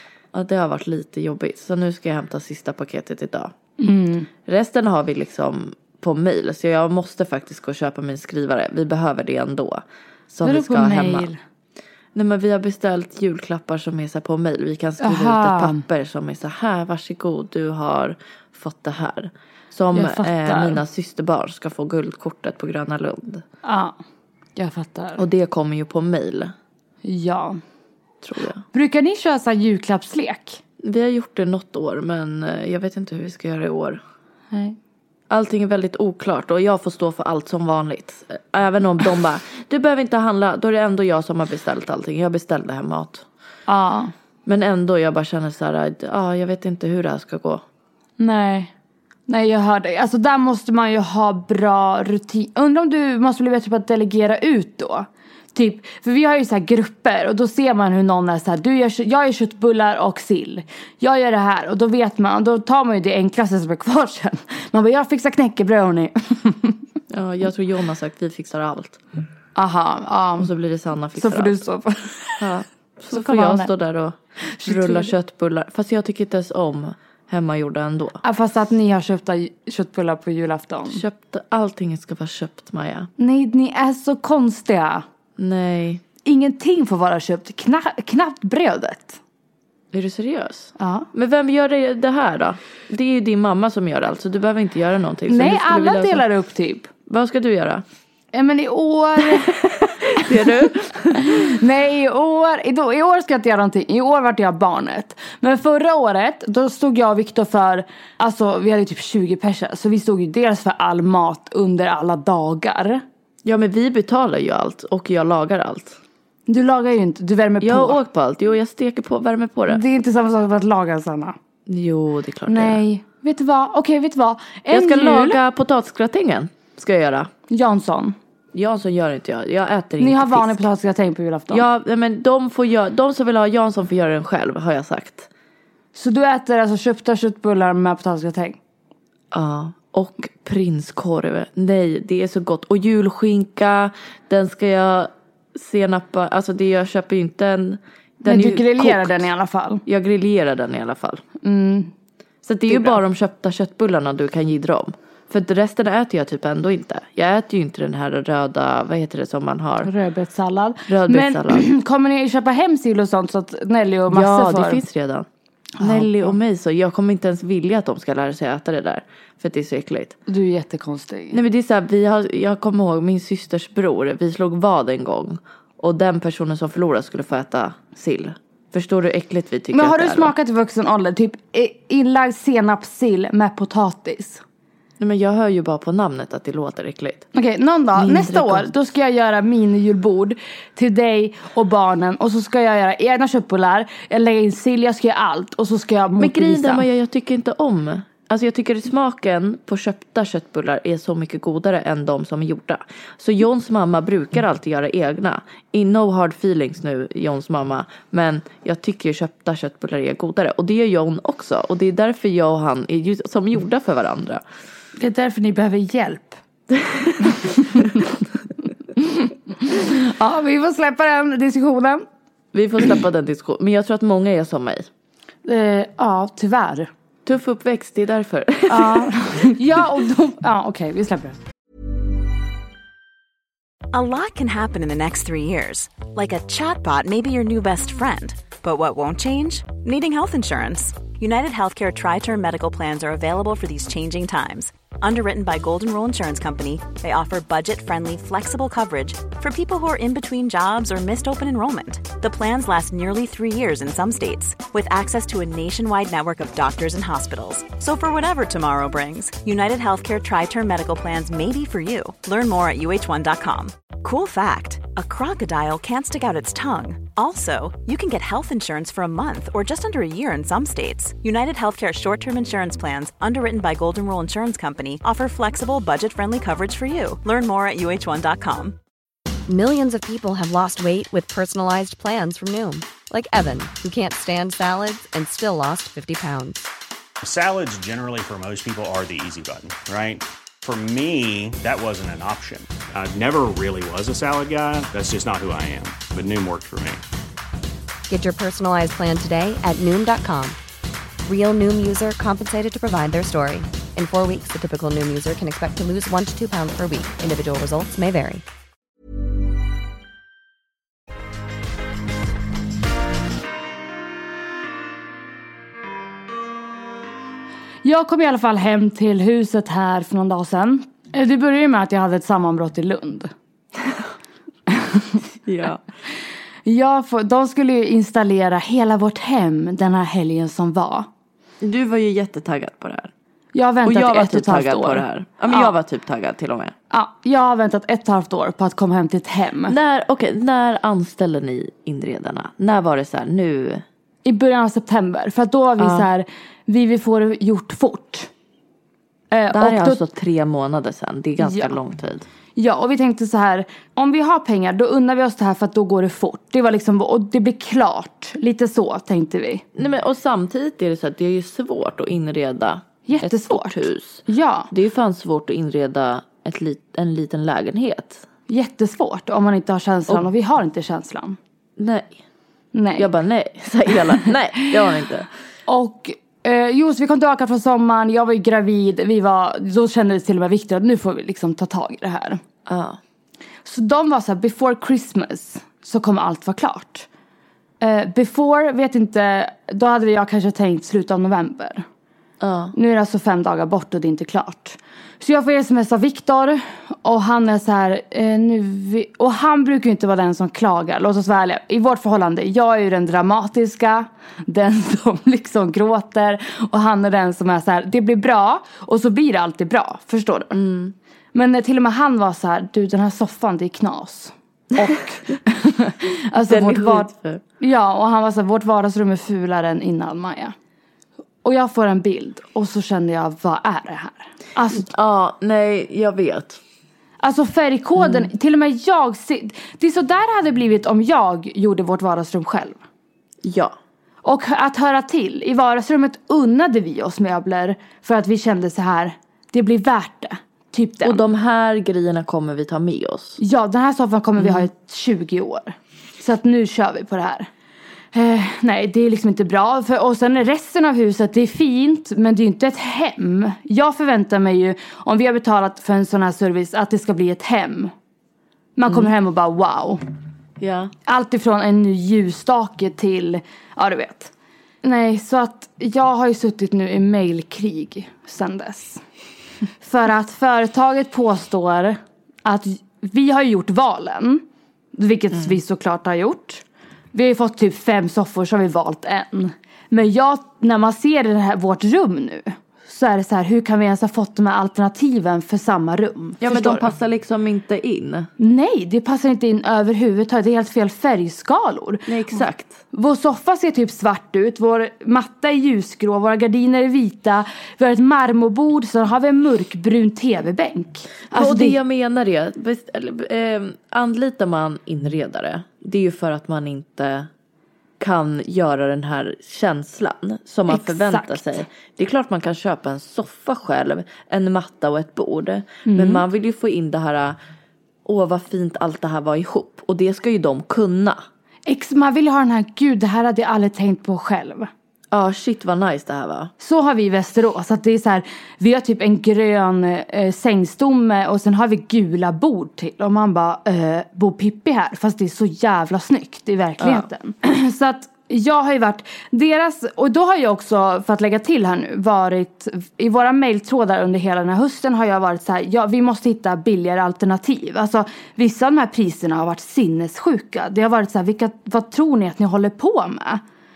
Ja, det har varit lite jobbigt. Så nu ska jag hämta sista paketet idag. Mm. Resten har vi liksom på mail. Så jag måste faktiskt gå och köpa min skrivare. Vi behöver det ändå. Som Vadå vi ska på ha mail? hemma. Nej men vi har beställt julklappar som är så här på mail. Vi kan skriva ut Aha. ett papper som är så här. Varsågod du har fått det här. Som Jag fattar. eh, mina systerbarn ska få guldkortet på Gröna Lund. Ja, jag fattar. Och det kommer ju på mail. Ja. tror jag. Brukar ni köra så här julklappslek? Vi har gjort det något år men eh, jag vet inte hur vi ska göra i år. Nej. Allting är väldigt oklart och jag får stå för allt som vanligt. Eh, Även om de bara, du behöver inte handla, då är det ändå jag som har beställt allting. Jag beställde hem mat. Ja. Men ändå, jag bara känner så här, "Ah, ja jag vet inte hur det här ska gå. Nej. Nej, jag hör dig. Alltså där måste man ju ha bra rutin. Undrar om du måste bli bättre på att delegera ut då? Typ, för vi har ju så här grupper och då ser man hur någon är så här, du gör, kö- jag gör köttbullar och sill. Jag gör det här och då vet man, och då tar man ju det enklaste som är kvar sen. Man bara, jag fixar knäckebröd hörni. Ja, jag tror John har sagt, vi fixar allt. Aha, ja. Och så blir det Sanna fixar Så får du allt. stå på. Ja. Så, så får kan jag man det. stå där och rulla köttbullar. Fast jag tycker inte ens om hemmagjorda ändå. Ja, Fast att ni har köpta ju- köttbullar på julafton. Köpt, allting ska vara köpt Maja. Nej, ni är så konstiga. Nej. Ingenting får vara köpt, Kna knappt brödet. Är du seriös? Ja. Men vem gör det- det här då? Det är ju din mamma som gör allt så du behöver inte göra någonting. Så du Nej, skulle alla vilja- delar upp typ. Vad ska du göra? Ja, men i år... Ser du? Nej, i år, i, då, i år ska jag inte göra någonting. I år vart jag barnet. Men förra året, då stod jag och Viktor för... Alltså, vi hade ju typ 20 personer. Så vi stod ju dels för all mat under alla dagar. Ja men vi betalar ju allt och jag lagar allt. Du lagar ju inte, du värmer Jag på. har åkt på allt. Jo jag steker på, värmer på det. Det är inte samma sak som att laga, Sanna. Jo det är klart det är. Nej, vet du vad? Okej, vet du vad? En Jag ska jul, laga potatisgratängen. Ska jag göra. Jansson. Jansson gör inte jag. Jag äter inte Ni har fisk. vanlig potatisgratäng på julafton. Ja nej, men de, får göra, de som vill ha Jansson får göra den själv har jag sagt. Så du äter alltså köpta köttbullar med potatisgratäng? Ja, och prinskorv. Nej, det är så gott. Och julskinka, den ska jag senapa. Alltså det, jag köper ju inte en... Den Men är du ju grillerar kokt. den i alla fall. Mm. Jag grillerar den i alla fall. Så det är ju bara de köpta köttbullarna du kan jiddra om. För att resten äter jag typ ändå inte. Jag äter ju inte den här röda, vad heter det som man har? Rödbetssallad. Rödbetssallad. Men kommer ni köpa hem sill och sånt så att Nelly och Masse Ja, får? det finns redan. Nelly och mig så, jag kommer inte ens vilja att de ska lära sig äta det där. För att det är så äckligt. Du är jättekonstig. Nej men det är så här, vi har, jag kommer ihåg min systers bror, vi slog vad en gång. Och den personen som förlorade skulle få äta sill. Förstår du hur äckligt vi tycker Men att har det du är då? smakat i vuxen ålder? Typ i- inlagd senapssill med potatis. Nej men jag hör ju bara på namnet att det låter äckligt. Okej, någon dag, Mindre nästa år, gott. då ska jag göra minijulbord till dig och barnen. Och så ska jag göra egna köttbullar, jag lägger in sill, jag ska göra allt. Och så ska jag Men grejen motbevisa. är jag, jag tycker inte om. Alltså jag tycker att smaken på köpta köttbullar är så mycket godare än de som är gjorda. Så Johns mamma brukar alltid göra egna. In no hard feelings nu Johns mamma. Men jag tycker ju köpta köttbullar är godare. Och det gör John också. Och det är därför jag och han är ju som gjorda för varandra. Det är därför ni behöver hjälp. ja, vi får släppa den diskussionen. Vi får släppa den diskussionen. Men jag tror att många är som mig. Eh, ja, tyvärr. Tuff uppväxt, det är därför. Ja, och de, ja okej, vi släpper den. A lot can happen in the next three years. Like a chatbot may be your new best friend. But what won't change? Needing health insurance. United Healthcare Tri Term Medical Plans are available for these changing times. Underwritten by Golden Rule Insurance Company, they offer budget friendly, flexible coverage for people who are in between jobs or missed open enrollment. The plans last nearly three years in some states, with access to a nationwide network of doctors and hospitals. So, for whatever tomorrow brings, United Healthcare Tri Term Medical Plans may be for you. Learn more at uh1.com. Cool fact a crocodile can't stick out its tongue. Also, you can get health insurance for a month or just under a year in some states. United Healthcare short term insurance plans, underwritten by Golden Rule Insurance Company, offer flexible, budget friendly coverage for you. Learn more at uh1.com. Millions of people have lost weight with personalized plans from Noom, like Evan, who can't stand salads and still lost 50 pounds. Salads, generally, for most people, are the easy button, right? For me, that wasn't an option. I never really was a salad guy. That's just not who I am. But Noom worked for me. Get your personalized plan today at Noom.com. Real Noom user compensated to provide their story. In four weeks, the typical Noom user can expect to lose one to two pounds per week. Individual results may vary. Jag kom i alla fall hem till huset här för någon dag sedan. Eh, Det började ju med att jag hade ett sammanbrott i Lund. ja. Jag får, de skulle ju installera hela vårt hem den här helgen som var. Du var ju jättetaggad på det här. Jag har Och väntat jag i var ett typ och ett halvt taggad år. på det här. Ja, men Ja. jag var typ taggad till och med. Ja, jag har väntat ett och ett halvt år på att komma hem till ett hem. När, okej, när anställde ni inredarna? När var det så här, nu? I början av september. För att då var vi så här, vi vill få det gjort fort. Eh, Det här och är då, alltså tre månader sedan. Det är ganska Ja. lång tid. Ja, och vi tänkte så här, om vi har pengar då unnar vi oss det här för att då går det fort. Det var liksom, och det blir klart. Lite så tänkte vi. Nej, men, och samtidigt är det så att det är ju svårt att inreda ett Jättesvårt. stort hus. Ja, Det är ju fan svårt att inreda ett lit, en liten lägenhet. jättesvårt om man inte har känslan och vi har inte känslan. Nej. Nej. Jag bara nej. Så här, hela, nej, det har ni inte. Och eh, jo, så vi kom tillbaka från sommaren, jag var ju gravid, vi var, då kände till och med Viktor att nu får vi liksom ta tag i det här. Ja. Så de var så här, before Christmas så kommer allt vara klart. Eh, before, vet inte, då hade jag kanske tänkt slutet av november. Nu är det alltså fem dagar bort och det är inte klart. Så jag får sms av Viktor och han är så här, eh, nu vi, och han brukar ju inte vara den som klagar, låt oss vara ärliga. I vårt förhållande, jag är ju den dramatiska, den som liksom gråter och han är den som är så här, det blir bra och så blir det alltid bra, förstår du? Mm. Men eh, till och med han var så här, du den här soffan det är knas. Och alltså Den är vårt var- skitful. Ja och han var så här, vårt vardagsrum är fulare än innan Maja. Och jag får en bild och så känner jag, vad är det här? Alltså, ja, nej, jag vet. alltså färgkoden, till och med jag ser- Det är så där det hade blivit om jag gjorde vårt vardagsrum själv. Ja. Och att höra till, i vardagsrummet unnade vi oss möbler för att vi kände så här, det blir värt det. Typ den. Och de här grejerna kommer vi ta med oss. Ja, den här soffan kommer vi ha i 20 år. Så att nu kör vi på det här. Eh, nej, det är liksom inte bra. För, och sen resten av huset, det är fint, men det är ju inte ett hem. Jag förväntar mig ju, om vi har betalat för en sån här service, att det ska bli ett hem. Man kommer hem och bara wow. Ja. Allt ifrån en ny ljusstake till, ja du vet. Nej, så att jag har ju suttit nu i mejlkrig sedan dess. För att företaget påstår att vi har ju gjort valen. Vilket Mm. vi såklart har gjort. Vi har ju fått typ fem soffor så har vi valt en. Men jag, när man ser det här, vårt rum nu. Så är det så här, hur kan vi ens ha fått de här alternativen för samma rum? Ja men Förstår de du? passar liksom inte in. Nej, det passar inte in överhuvudtaget. Det är helt fel färgskalor. Nej exakt. Vår soffa ser typ svart ut, vår matta är ljusgrå, våra gardiner är vita. Vi har ett marmorbord, sen har vi en mörkbrun tv-bänk. Alltså Och det jag menar är, best, eller, eh, anlitar man inredare, det är ju för att man inte kan göra den här känslan som man Exakt. förväntar sig. Det är klart man kan köpa en soffa själv, en matta och ett bord. Men man vill ju få in det här, åh vad fint allt det här var ihop. Och det ska ju de kunna. Ex, man vill ha den här, gud det här hade jag aldrig tänkt på själv. Ja shit vad nice det här var. Så har vi i Västerås, att det är så här, vi har typ en grön eh, sängstomme och sen har vi gula bord till. Och man bara, eh, bor Pippi här? Fast det är så jävla snyggt i verkligheten. så att jag har ju varit deras, och då har jag också, för att lägga till här nu, varit i våra mejltrådar under hela den här hösten har jag varit så här, ja vi måste hitta billigare alternativ. Alltså vissa av de här priserna har varit sinnessjuka. Det har varit så här, vilka, vad tror ni att ni håller på med?